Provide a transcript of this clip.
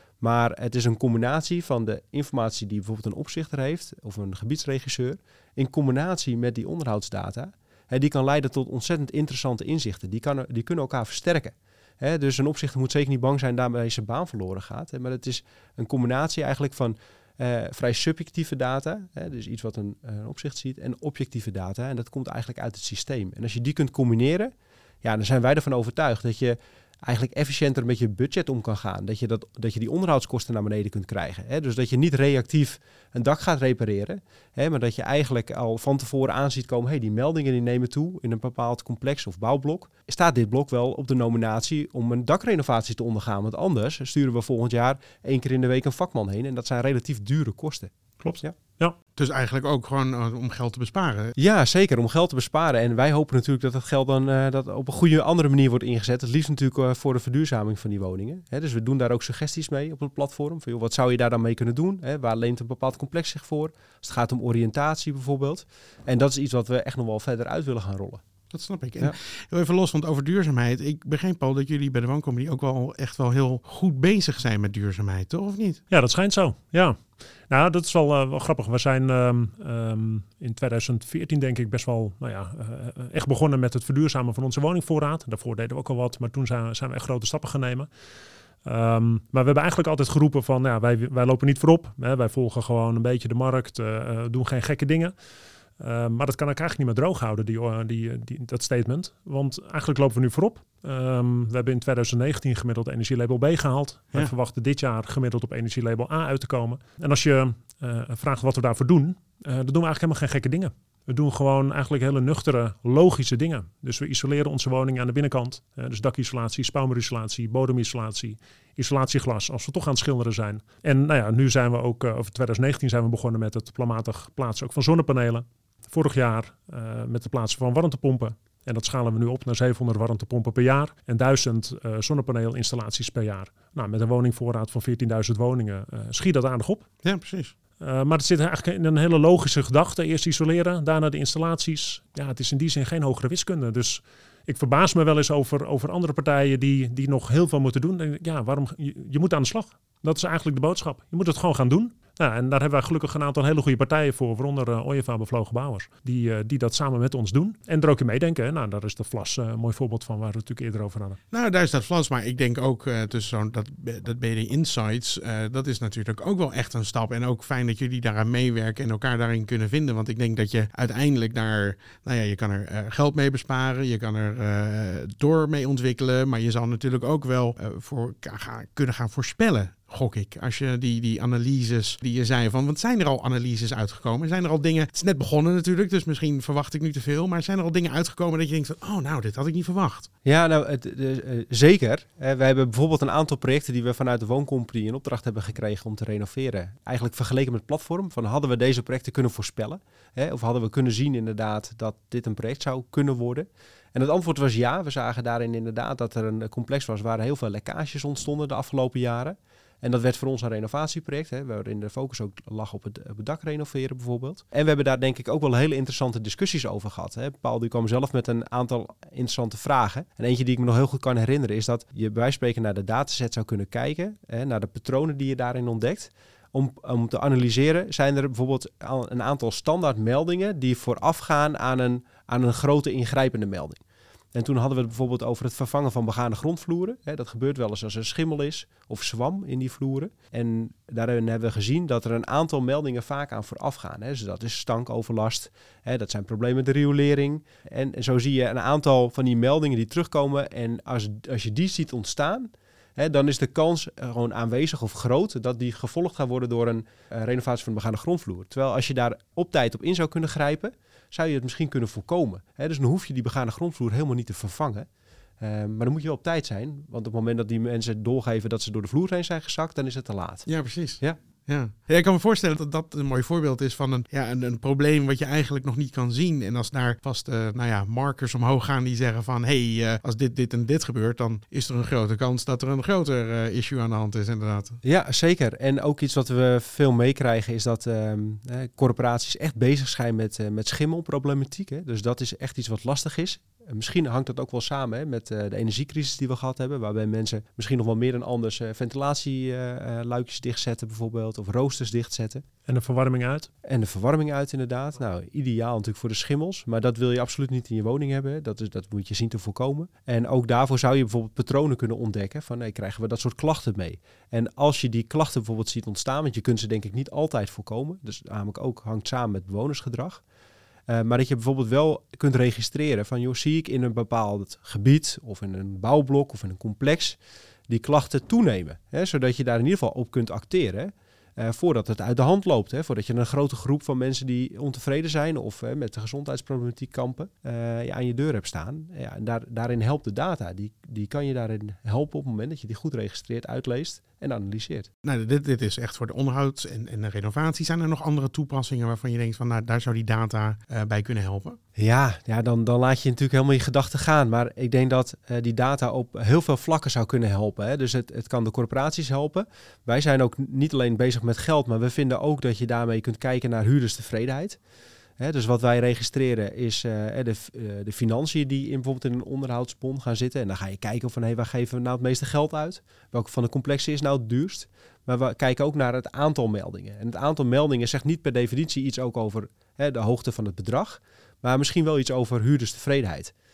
Maar het is een combinatie van de informatie die bijvoorbeeld een opzichter heeft of een gebiedsregisseur, in combinatie met die onderhoudsdata. hè, die kan leiden tot ontzettend interessante inzichten. Die, kan, die kunnen elkaar versterken. Hè, dus een opzichter moet zeker niet bang zijn daarmee zijn baan verloren gaat. Hè, maar het is een combinatie eigenlijk van eh, vrij subjectieve data, hè, dus iets wat een, een opzicht ziet, en objectieve data. En dat komt eigenlijk uit het systeem. En als je die kunt combineren, ja, dan zijn wij ervan overtuigd dat je eigenlijk efficiënter met je budget om kan gaan. Dat je, dat, dat je die onderhoudskosten naar beneden kunt krijgen. Hè? Dus dat je niet reactief een dak gaat repareren. Hè? Maar dat je eigenlijk al van tevoren aanziet komen... hey, die meldingen die nemen toe in een bepaald complex of bouwblok. Staat dit blok wel op de nominatie om een dakrenovatie te ondergaan? Want anders sturen we volgend jaar één keer in de week een vakman heen. En dat zijn relatief dure kosten. Klopt. Ja. Ja. Dus eigenlijk ook gewoon eh, om geld te besparen. Ja, zeker. Om geld te besparen. En wij hopen natuurlijk dat dat geld dan eh, dat op een goede andere manier wordt ingezet. Het liefst natuurlijk eh, voor de verduurzaming van die woningen. Hè, dus we doen daar ook suggesties mee op het platform. Van, joh, wat zou je daar dan mee kunnen doen? Hè, waar leent een bepaald complex zich voor? Als het gaat om oriëntatie bijvoorbeeld. En dat is iets wat we echt nog wel verder uit willen gaan rollen. Dat snap ik. En Ja. heel even los, want over duurzaamheid. Ik begreep al dat jullie bij de Wooncompany ook wel echt wel heel goed bezig zijn met duurzaamheid, toch? Of niet? Ja, dat schijnt zo. Ja. Nou, dat is wel, eh, wel grappig. We zijn ehm, ehm, in 2014 denk ik best wel nou ja, eh, echt begonnen met het verduurzamen van onze woningvoorraad. Daarvoor deden we ook al wat, maar toen zijn, zijn we echt grote stappen gaan nemen. Ehm, maar we hebben eigenlijk altijd geroepen van, ja, wij, wij lopen niet voorop. Hè, wij volgen gewoon een beetje de markt, eh, eh, doen geen gekke dingen. Ehm, maar dat kan ik eigenlijk niet meer droog houden, die, eh, die, die, dat statement. Want eigenlijk lopen we nu voorop. Ehm, we hebben in 2019 gemiddeld energielabel B gehaald. We Ja. verwachten dit jaar gemiddeld op energielabel A uit te komen. En als je eh, vraagt wat we daarvoor doen, eh, dan doen we eigenlijk helemaal geen gekke dingen. We doen gewoon eigenlijk hele nuchtere, logische dingen. Dus we isoleren onze woningen aan de binnenkant. Eh, dus dakisolatie, spouwmuurisolatie, bodemisolatie, isolatieglas, als we toch aan het schilderen zijn. En nou ja, nu zijn we ook, eh, over 2019 zijn we begonnen met het planmatig plaatsen ook van zonnepanelen. Vorig jaar eh, met het plaatsen van warmtepompen. En dat schalen we nu op naar 700 warmtepompen per jaar en 1000 eh, zonnepaneelinstallaties per jaar. Nou, met een woningvoorraad van 14.000 woningen eh, schiet dat aardig op. Ja, precies. Uh, maar het zit eigenlijk in een hele logische gedachte. Eerst isoleren, daarna de installaties. Ja, het is in die zin geen hogere wiskunde. Dus ik verbaas me wel eens over, over andere partijen die, die nog heel veel moeten doen. En ja, waarom? Je, je moet aan de slag. Dat is eigenlijk de boodschap. Je moet het gewoon gaan doen. Nou, en daar hebben wij gelukkig een aantal hele goede partijen voor, waaronder uh, Bevlogen Bouwers, die, uh, die dat samen met ons doen. En er ook in meedenken. Nou, daar is de Vlas uh, een mooi voorbeeld van, waar we het natuurlijk eerder over hadden. Nou, daar is dat Vlas, maar ik denk ook tussen zo'n dat, dat BD Insights, dat is natuurlijk ook wel echt een stap. En ook fijn dat jullie daaraan meewerken en elkaar daarin kunnen vinden. Want ik denk dat je uiteindelijk daar, nou ja, je kan er geld mee besparen, je kan er door mee ontwikkelen, maar je zal natuurlijk ook wel voor gaan, kunnen gaan voorspellen gok ik. Als je die, die analyses die je zei van, want zijn er al analyses uitgekomen? Zijn er al dingen, het is net begonnen natuurlijk, dus misschien verwacht ik nu te veel, maar zijn er al dingen uitgekomen dat je denkt van, oh nou, dit had ik niet verwacht? Ja, nou, het, de, uh, zeker. Uh, wij hebben bijvoorbeeld een aantal projecten die we vanuit de wooncompany in opdracht hebben gekregen om te renoveren. Eigenlijk vergeleken met het platform, van hadden we deze projecten kunnen voorspellen? Hè? Of hadden we kunnen zien inderdaad dat dit een project zou kunnen worden? En het antwoord was ja. We zagen daarin inderdaad dat er een complex was waar heel veel lekkages ontstonden de afgelopen jaren. En dat werd voor ons een renovatieproject, hè, waarin de focus ook lag op het, het dak renoveren bijvoorbeeld. En we hebben daar denk ik ook wel hele interessante discussies over gehad. Hè. Paul die kwam zelf met een aantal interessante vragen. En eentje die ik me nog heel goed kan herinneren is dat je bij wijze spreken naar de dataset zou kunnen kijken, hè, naar de patronen die je daarin ontdekt. Om, om te analyseren, zijn er bijvoorbeeld een aantal standaard meldingen die voorafgaan aan een, aan een grote ingrijpende melding. En toen hadden we het bijvoorbeeld over het vervangen van begane grondvloeren. Dat gebeurt wel eens als er schimmel is of zwam in die vloeren. En daarin hebben we gezien dat er een aantal meldingen vaak aan vooraf gaan. Dus dat is stankoverlast, dat zijn problemen met de riolering. En, zo zie je een aantal van die meldingen die terugkomen. En als, als je die ziet ontstaan, dan is de kans gewoon aanwezig of groot dat die gevolgd gaat worden door een uh, renovatie van de begane grondvloer. Terwijl als je daar op tijd op in zou kunnen grijpen, zou je het misschien kunnen voorkomen. Hè, dus dan hoef je die begane grondvloer helemaal niet te vervangen. Uh, maar dan moet je wel op tijd zijn. Want op het moment dat die mensen doorgeven dat ze door de vloer heen zijn gezakt, dan is het te laat. Ja, precies. Ja. Ja. ja, ik kan me voorstellen dat dat een mooi voorbeeld is van een, ja, een, een probleem wat je eigenlijk nog niet kan zien. En als daar vast uh, nou ja, markers omhoog gaan die zeggen van hé, hey, uh, als dit, dit en dit gebeurt, dan is er een grote kans dat er een groter uh, issue aan de hand is, inderdaad. Ja, zeker. En ook iets wat we veel meekrijgen is dat um, corporaties echt bezig zijn met, met schimmelproblematiek. Hè? Dus dat is echt iets wat lastig is. En misschien hangt dat ook wel samen hè, met eh, de energiecrisis die we gehad hebben, waarbij mensen misschien nog wel meer dan anders uh, ventilatieluikjes dichtzetten bijvoorbeeld, of roosters dichtzetten. En de verwarming uit? En de verwarming uit inderdaad. Nou, ideaal natuurlijk voor de schimmels, maar dat wil je absoluut niet in je woning hebben. Dat, is, dat moet je zien te voorkomen. En ook daarvoor zou je bijvoorbeeld patronen kunnen ontdekken van, hey, krijgen we dat soort klachten mee? En als je die klachten bijvoorbeeld ziet ontstaan, want je kunt ze denk ik niet altijd voorkomen, dus namelijk ook hangt samen met bewonersgedrag. Uh, maar dat je bijvoorbeeld wel kunt registreren van, joh, zie ik in een bepaald gebied of in een bouwblok of in een complex die klachten toenemen. Hè, zodat je daar in ieder geval op kunt acteren. Uh, voordat het uit de hand loopt. Hè? Voordat je een grote groep van mensen die ontevreden zijn of uh, met de gezondheidsproblematiek kampen, uh, aan je deur hebt staan. Ja, en daar, daarin helpt de data. Die, die kan je daarin helpen op het moment dat je die goed registreert, uitleest en analyseert. Nou, dit, dit is echt voor de onderhoud en, en de renovatie. Zijn er nog andere toepassingen waarvan je denkt van nou, daar zou die data bij kunnen helpen? Ja, ja dan, dan laat je natuurlijk helemaal je gedachten gaan. Maar ik denk dat uh, die data op heel veel vlakken zou kunnen helpen. Hè. Dus het, het kan de corporaties helpen. Wij zijn ook niet alleen bezig met geld, maar we vinden ook dat je daarmee kunt kijken naar huurderstevredenheid. Hè, dus wat wij registreren is uh, de, uh, de financiën die in, bijvoorbeeld in een onderhoudsbon gaan zitten. En dan ga je kijken van hey, waar geven we nou het meeste geld uit? Welke van de complexen is nou het duurst? Maar we kijken ook naar het aantal meldingen. En het aantal meldingen zegt niet per definitie iets ook over de hoogte van het bedrag. Maar misschien wel iets over huurderstevredenheid.